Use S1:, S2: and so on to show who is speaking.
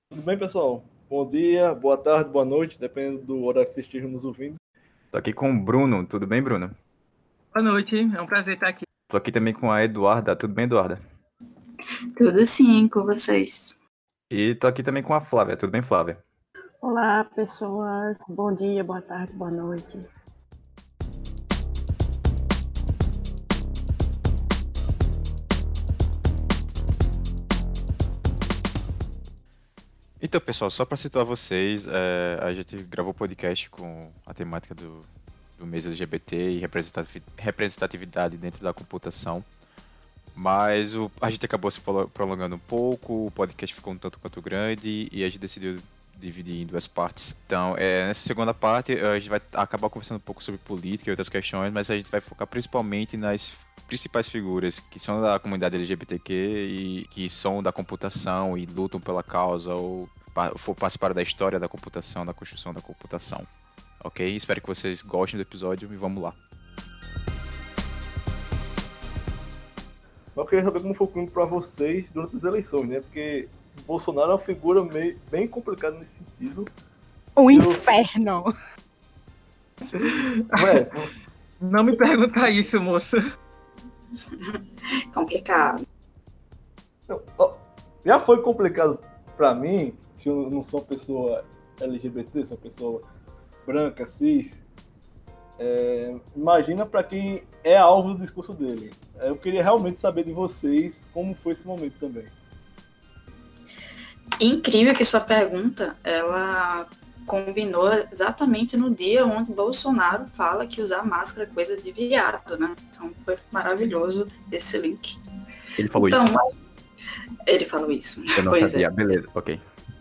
S1: Tudo bem, pessoal? Bom dia, boa tarde, boa noite, dependendo do horário que vocês estejam nos ouvindo.
S2: Tô aqui com o Bruno. Tudo bem, Bruno?
S3: Boa noite, é um prazer estar aqui.
S2: Tô aqui também com a Eduarda. Tudo bem, Eduarda?
S4: Tudo sim, com vocês.
S2: E tô aqui também com a Flávia. Tudo bem, Flávia?
S5: Olá, pessoas. Bom dia, boa tarde, boa noite.
S2: Então, pessoal, só para situar vocês, é, a gente gravou podcast com a temática do, do mês LGBT e representatividade dentro da computação. Mas o, a gente acabou se prolongando um pouco, o podcast ficou um tanto quanto grande e a gente decidiu dividir em duas partes. Então, é, nessa segunda parte, a gente vai acabar conversando um pouco sobre política e outras questões, mas a gente vai focar principalmente nas principais figuras que são da comunidade LGBTQ e que são da computação e lutam pela causa ou participaram da história da computação, da construção da computação. Ok? Espero que vocês gostem do episódio e vamos lá.
S1: Eu queria saber como foi o clima para vocês durante as eleições, né? Porque Bolsonaro é uma figura meio, bem complicada nesse sentido.
S5: O Eu... inferno!
S3: Ué, não me pergunta isso, moça.
S4: complicado.
S1: Já foi complicado para mim, que eu não sou uma pessoa LGBT, sou uma pessoa branca, cis. É, imagina para quem é alvo do discurso dele. Eu queria realmente saber de vocês como foi esse momento também.
S4: Incrível que sua pergunta, ela combinou exatamente no dia onde Bolsonaro fala que usar máscara é coisa de viado, né? Então foi maravilhoso esse link.
S2: Ele falou então, isso.
S4: Ele falou isso.
S2: Eu não pois sabia, é. beleza, ok.